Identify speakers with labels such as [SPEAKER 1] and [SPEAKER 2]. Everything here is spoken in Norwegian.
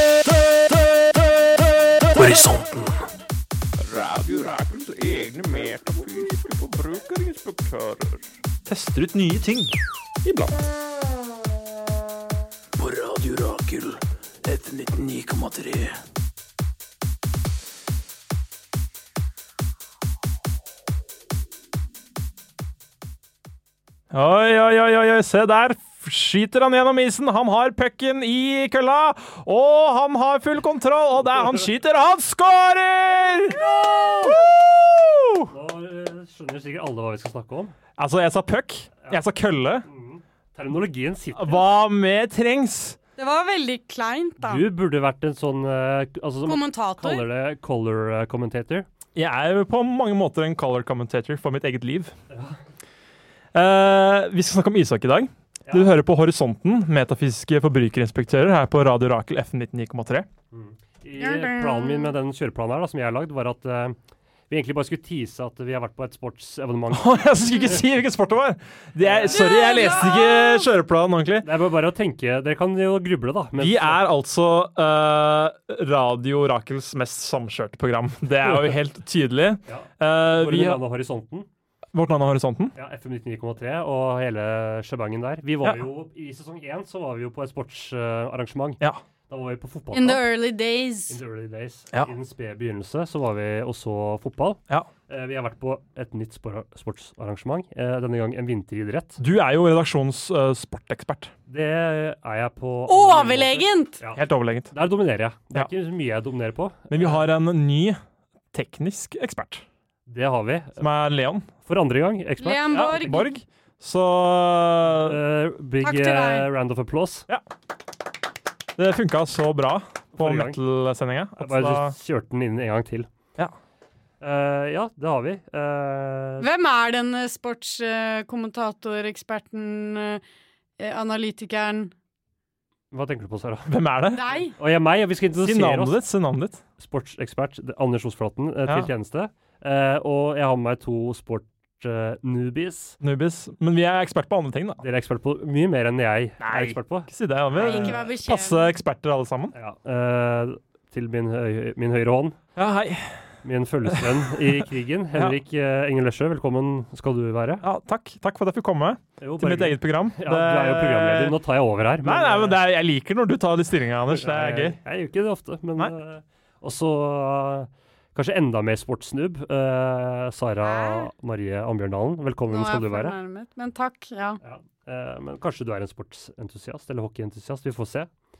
[SPEAKER 1] Horisonten.
[SPEAKER 2] Tester ut nye ting.
[SPEAKER 1] På Radio Rakel. etter 99,3.
[SPEAKER 2] Oi, oi, oi, oi, oi, se der skyter han gjennom isen. Han har pucken i kølla, og han har full kontroll. Og der han skyter, han skårer! Woo!
[SPEAKER 3] Da eh, skjønner jo sikkert alle hva vi skal snakke om.
[SPEAKER 2] Altså, jeg sa puck. Jeg sa kølle.
[SPEAKER 3] Terminologien sitter.
[SPEAKER 2] Hva med trengs?
[SPEAKER 4] Det var veldig kleint, da.
[SPEAKER 3] Du burde vært en sånn eh, k- altså, som man
[SPEAKER 4] Kommentator.
[SPEAKER 3] kaller det color eh, commentator.
[SPEAKER 2] Jeg er jo på mange måter en color commentator for mitt eget liv. Eh, vi skal snakke om ishockey i dag. Du hører på Horisonten, metafysiske forbrukerinspektører her på Radio Rakel F99,3.
[SPEAKER 3] I planen min med den kjøreplanen her, da, som jeg har lagd, var at eh, vi egentlig bare skulle tease at vi har vært på et sportsevenement.
[SPEAKER 2] Å, jeg skulle ikke si hvilken sport det var! Det er, sorry, jeg leste ikke kjøreplanen ordentlig.
[SPEAKER 3] Det er bare, bare å tenke Dere kan jo gruble, da. mens-
[SPEAKER 2] Vi er altså eh, Radio Rakels mest samkjørte program. Det er jo helt tydelig.
[SPEAKER 3] ja,
[SPEAKER 2] Eh,
[SPEAKER 3] Hvor
[SPEAKER 2] vi
[SPEAKER 3] er
[SPEAKER 2] har,
[SPEAKER 3] navnet Horisonten?
[SPEAKER 2] vårt navn er Horisonten.
[SPEAKER 3] Ja, FM 99,3 og hele sjebangen der. Vi var
[SPEAKER 2] Ja.
[SPEAKER 3] jo, I sesong én så var vi jo på et sportsarrangement.
[SPEAKER 2] Ja.
[SPEAKER 3] Da var vi på
[SPEAKER 4] In the
[SPEAKER 3] fotballkamp.
[SPEAKER 4] early days.
[SPEAKER 3] In the early days.
[SPEAKER 2] Ja.
[SPEAKER 3] I den spede begynnelse så var vi også fotball.
[SPEAKER 2] Ja.
[SPEAKER 3] Eh, vi har vært på et nytt spor- sportsarrangement. Eh, denne gang en vinteridrett.
[SPEAKER 2] Du er jo redaksjonens eh, sportekspert.
[SPEAKER 3] Det er jeg på alle mulige måter.
[SPEAKER 4] Overlegent!
[SPEAKER 3] Ja.
[SPEAKER 2] Helt overlegent.
[SPEAKER 3] Der dominerer jeg. Det er
[SPEAKER 2] Ja.
[SPEAKER 3] ikke mye jeg dominerer på.
[SPEAKER 2] Men vi har en ny teknisk ekspert,
[SPEAKER 3] Det har vi.
[SPEAKER 2] som er Leon
[SPEAKER 3] For andre gang, ekspert.
[SPEAKER 4] Leon Borg.
[SPEAKER 2] Borg. Så
[SPEAKER 3] Eh, big
[SPEAKER 4] Takk til deg.
[SPEAKER 3] eh, round of applause.
[SPEAKER 2] det funka så bra på
[SPEAKER 3] Forrige gang.
[SPEAKER 2] metal-sendinga. at
[SPEAKER 3] Jeg bare
[SPEAKER 2] da-
[SPEAKER 3] kjørte den inn en gang til.
[SPEAKER 2] Ja.
[SPEAKER 3] Eh, ja, det har vi. Eh,
[SPEAKER 4] Hvem er den sportskommentator-eksperten, eh, analytikeren
[SPEAKER 3] hva tenker du på, Sara?
[SPEAKER 2] Hvem er det?
[SPEAKER 4] Deg?
[SPEAKER 3] Og jeg, meg, vi skal
[SPEAKER 2] Si
[SPEAKER 3] introdusere
[SPEAKER 2] navnet
[SPEAKER 3] oss.
[SPEAKER 2] ditt. Si navnet ditt.
[SPEAKER 3] Sportsekspert det- Anders Osflaten eh, til
[SPEAKER 2] Ja.
[SPEAKER 3] tjeneste. Eh, og jeg har med meg to sport-newbies.
[SPEAKER 2] Nubis. Men vi er ekspert på andre ting, da.
[SPEAKER 3] Dere er ekspert på mye mer enn jeg er ekspert på.
[SPEAKER 2] Ikke si det.
[SPEAKER 4] Nei, ikke
[SPEAKER 2] Vi passe
[SPEAKER 4] vær beskjeden.
[SPEAKER 2] eksperter alle sammen.
[SPEAKER 3] Ja, eh, til min, høy, min høyre hånd,
[SPEAKER 2] Ja, hei.
[SPEAKER 3] min følgesvenn i krigen, Henrik ja. Engelesjø. Velkommen skal du være.
[SPEAKER 2] Ja, takk. takk for at jeg fikk komme
[SPEAKER 3] Jo,
[SPEAKER 2] til
[SPEAKER 3] bare
[SPEAKER 2] mitt eget program.
[SPEAKER 3] Ja, du er jo programleder. Nå tar jeg over her.
[SPEAKER 2] Nei, nei, men det er, jeg liker når du tar de stillingene, Anders. Det er gøy.
[SPEAKER 3] Jeg, jeg gjør ikke det ofte, men
[SPEAKER 2] Nei.
[SPEAKER 3] eh, også eh, kanskje enda mer sportsnubb. eh, Sara
[SPEAKER 4] Hæ?
[SPEAKER 3] Marie Ambjørndalen, velkommen
[SPEAKER 4] Nå er
[SPEAKER 3] skal du
[SPEAKER 4] jeg
[SPEAKER 3] være.
[SPEAKER 4] fornærmet, men takk. Ja.
[SPEAKER 3] Ja. eh, men kanskje du er en sportsentusiast eller hockeyentusiast. Vi får se.